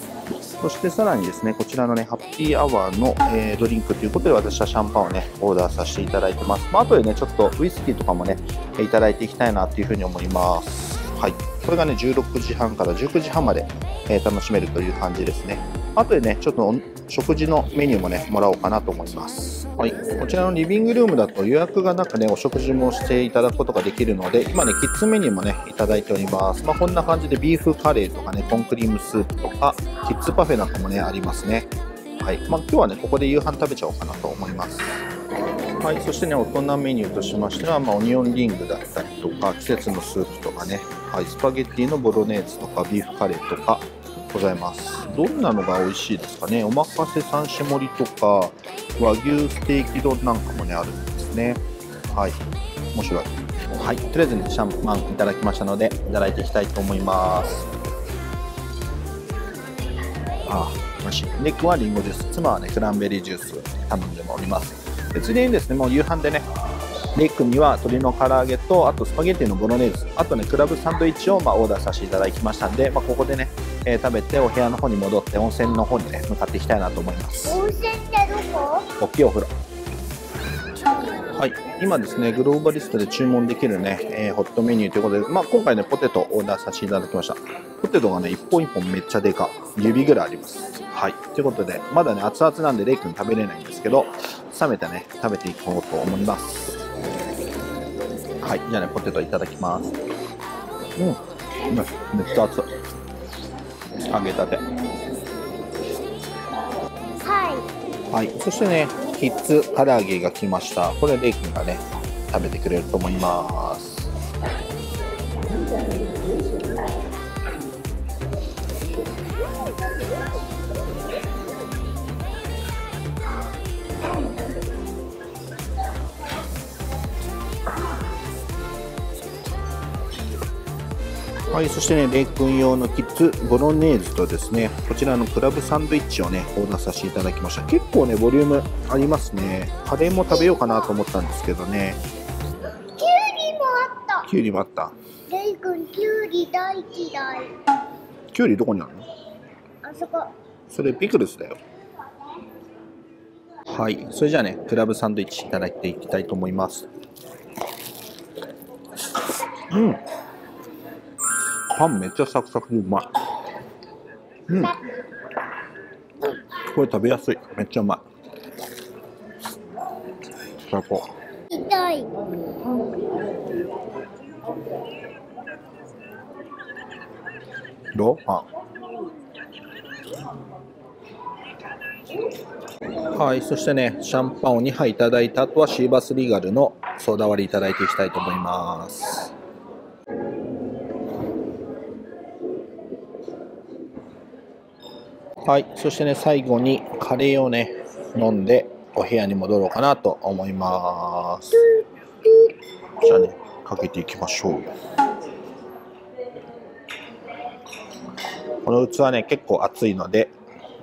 そしてさらにですね、こちらのね、ハッピーアワーの、えードリンクということで、私はシャンパンをね、オーダーさせていただいてます。まあ、後でね、ちょっとウイスキーとかもね、いただいていきたいなっていうふうに思います。はい。これがね、16時半から19時半まで、えー楽しめるという感じですね。後でね、ちょっと食事のメニューもね、もらおうかなと思います。はい。こちらのリビングルームだと予約がなくね、お食事もしていただくことができるので、今ね、キッズメニューもね、いただいております。まあ、こんな感じでビーフカレーとかね、コンクリームスープとか、キッズパフェなんかもね、ありますね。はい。まあ、今日はね、ここで夕飯食べちゃおうかなと思います。はい、そしてね、大人メニューとしましては、まあ、オニオンリングだったりとか、季節のスープとかね、はい、スパゲッティのボロネーズとか、ビーフカレーとかございます。どんなのが美味しいですかね、おまかせ三種盛りとか、和牛ステーキ丼なんかもね、あるんですね。はい、面白い。はい、とりあえずね、シャンパンいただきましたので、いただいていきたいと思います。あ、美味しい。ネックはリンゴジュース、妻はね、クランベリージュース頼んでもおります。別にですね、もう夕飯でね、レイ君には鶏の唐揚げと、あとスパゲッティのボロネーズ、あとね、クラブサンドイッチをまあオーダーさせていただきましたんで、まあ、ここでね、えー食べてお部屋の方に戻って温泉の方にね、向かっていきたいなと思います。温泉ってどこ？大きいお風呂。はい、今ですね、グローバリストで注文できるね、えーホットメニューということで、まあ、今回ね、ポテトオーダーさせていただきました。ポテトがね、一本一本めっちゃでか。指ぐらいあります。はい。ということで、まだね、熱々なんでレイ君食べれないんですけど、冷めてね、食べていこうと思います。はい。じゃあね、ポテトいただきます。うん。うんめっちゃ熱い。揚げたて。ははい、そしてね、キッズ唐揚げが来ました。これ、レイ君がね、食べてくれると思います。はい、そしてね、レイ君用のキッズボロネーズとですね、こちらのクラブサンドイッチをね、オーダーさせていただきました。結構ね、ボリュームありますね。カレーも食べようかなと思ったんですけどね、キュウリもあったキュウリもあった。レイ君キュウリ大嫌いキュウリどこにあるの？あそこそれピクルスだよ。はい、それじゃあね、クラブサンドイッチいただいていきたいと思います。うん。パンめっちゃサクサクでうまい。うん。これ食べやすい。めっちゃうまい。最高。痛いどうパン。はい、そしてね、シャンパンを2杯いただいた後はシーバスリーガルのソーダ割りいただいていきたいと思います。はい、そしてね、最後にカレーをね、飲んでお部屋に戻ろうかなと思います。じゃあね、かけていきましょう。この器ね、結構熱いので、